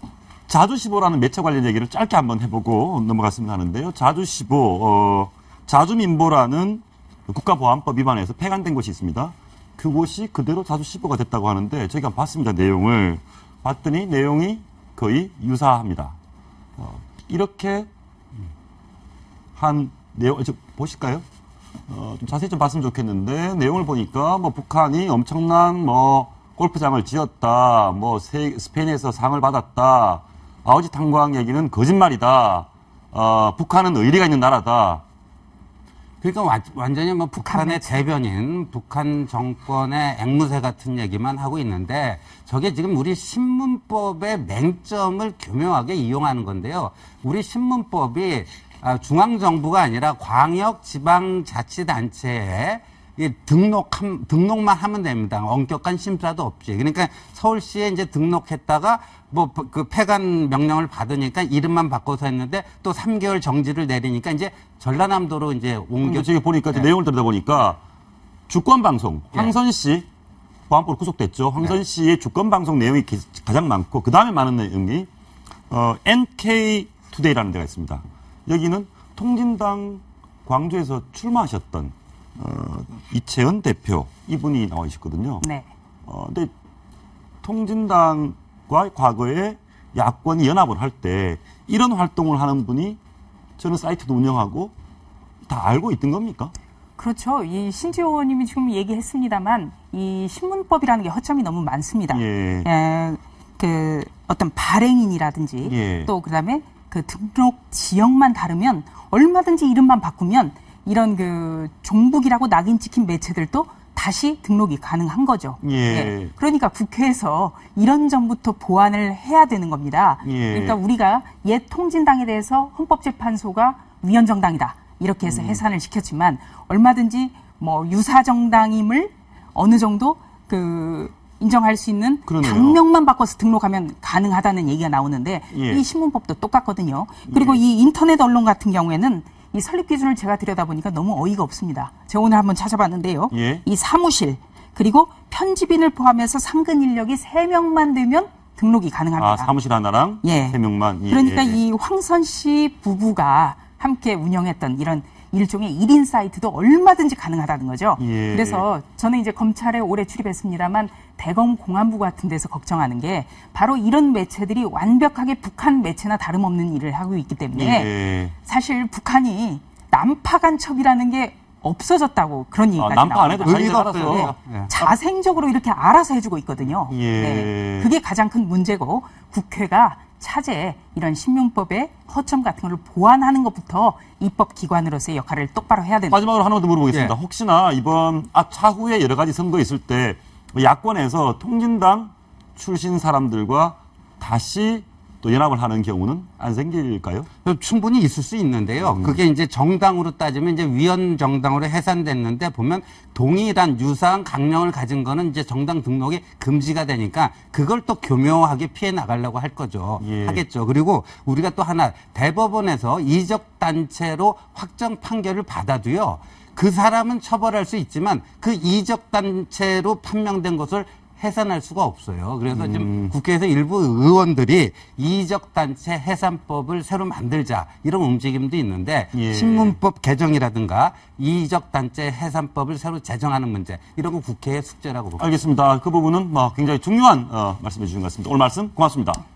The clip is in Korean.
자주시보라는 매체 관련 얘기를 짧게 한번 해보고 넘어갔으면 하는데요. 자주시보, 어, 자주민보라는 국가보안법 위반에서 폐간된 곳이 있습니다. 그곳이 그대로 자주시보가 됐다고 하는데 저희가 봤습니다. 내용을 봤더니 내용이 거의 유사합니다. 어, 이렇게 한 내용, 저, 보실까요? 어, 좀 자세히 좀 봤으면 좋겠는데 내용을 보니까 뭐 북한이 엄청난 뭐 골프장을 지었다, 뭐 세, 스페인에서 상을 받았다, 아우지 탄광 얘기는 거짓말이다, 어, 북한은 의리가 있는 나라다. 그러니까 와- 완전히 뭐 북한의 대변인, 북한 정권의 앵무새 같은 얘기만 하고 있는데 저게 지금 우리 신문법의 맹점을 교묘하게 이용하는 건데요. 우리 신문법이 아, 중앙정부가 아니라 광역 지방자치단체에 이 등록 등록만 하면 됩니다. 엄격한 심사도 없이. 그러니까 서울시에 이제 등록했다가 뭐 그 폐간 명령을 받으니까 이름만 바꿔서 했는데 또 3개월 정지를 내리니까 이제 전라남도로 이제 옮겨 저기 보니까 네. 내용을 들여다 보니까 주권 방송 황선 씨 보안법으로 구속됐죠. 황선 네. 씨의 주권 방송 내용이 기- 가장 많고 그 다음에 많은 내용이 어, NK 투데이라는 데가 있습니다. 여기는 통진당 광주에서 출마하셨던 어, 이채은 대표 이분이 나와 있었거든요. 네. 어, 근데 통진당과 과거에 야권이 연합을 할 때 이런 활동을 하는 분이 저는 사이트도 운영하고 다 알고 있던 겁니까? 그렇죠. 이 신지호 의원님이 지금 얘기했습니다만 이 신문법이라는 게 허점이 너무 많습니다. 예. 에, 그 어떤 발행인이라든지 예. 또 그다음에 그 등록 지역만 다르면 얼마든지 이름만 바꾸면 이런 그 종북이라고 낙인 찍힌 매체들도 다시 등록이 가능한 거죠. 예. 그러니까 국회에서 이런 점부터 보완을 해야 되는 겁니다. 예. 그러니까 우리가 옛 통진당에 대해서 헌법재판소가 위헌정당이다 이렇게 음. 해서 해산을 시켰지만 얼마든지 뭐 유사정당임을 어느 정도 그 인정할 수 있는 그러네요. 당명만 바꿔서 등록하면 가능하다는 얘기가 나오는데 예. 이 신문법도 똑같거든요. 그리고 이 인터넷 언론 같은 경우에는 이 설립 기준을 제가 들여다보니까 너무 어이가 없습니다. 제가 오늘 한번 찾아봤는데요. 예. 이 사무실 그리고 편집인을 포함해서 상근 인력이 세명만 되면 등록이 가능합니다. 아, 사무실 하나랑 예. 세 명만. 예, 그러니까 예, 예. 이 황선 씨 부부가 함께 운영했던 이런 일종의 1인 사이트도 얼마든지 가능하다는 거죠. 예. 그래서 저는 이제 검찰에 오래 출입했습니다만 대검 공안부 같은 데서 걱정하는 게 바로 이런 매체들이 완벽하게 북한 매체나 다름없는 일을 하고 있기 때문에 예. 사실 북한이 남파 간첩이라는 게 없어졌다고 그런 얘기까지 아, 남파 안 해도. 자기가 알아서. 없어요. 예. 자생적으로 이렇게 알아서 해주고 있거든요. 예. 네. 그게 가장 큰 문제고 국회가 차제 이런 신문법의 허점 같은 걸 보완하는 것부터 입법 기관으로서의 역할을 똑바로 해야 된다. 마지막으로 하나만 더 물어보겠습니다. 예. 혹시나 이번 아, 차후에 여러 가지 선거 있을 때 야권에서 통진당 출신 사람들과 다시 또 연합을 하는 경우는 안 생길까요? 충분히 있을 수 있는데요. 음. 그게 이제 정당으로 따지면 이제 위헌 정당으로 해산됐는데 보면 동일한 유사한 강령을 가진 거는 이제 정당 등록이 금지가 되니까 그걸 또 교묘하게 피해 나가려고 할 거죠. 예. 하겠죠. 그리고 우리가 또 하나 대법원에서 이적 단체로 확정 판결을 받아도요. 그 사람은 처벌할 수 있지만 그 이적 단체로 판명된 것을 해산할 수가 없어요. 그래서 음. 지금 국회에서 일부 의원들이 이적 단체 해산법을 새로 만들자 이런 움직임도 있는데 예. 신문법 개정이라든가 이적 단체 해산법을 새로 제정하는 문제 이런 거 국회의 숙제라고 봅니다. 알겠습니다. 그 부분은 뭐 굉장히 중요한 어, 말씀해 주신 것 같습니다. 오늘 말씀 고맙습니다.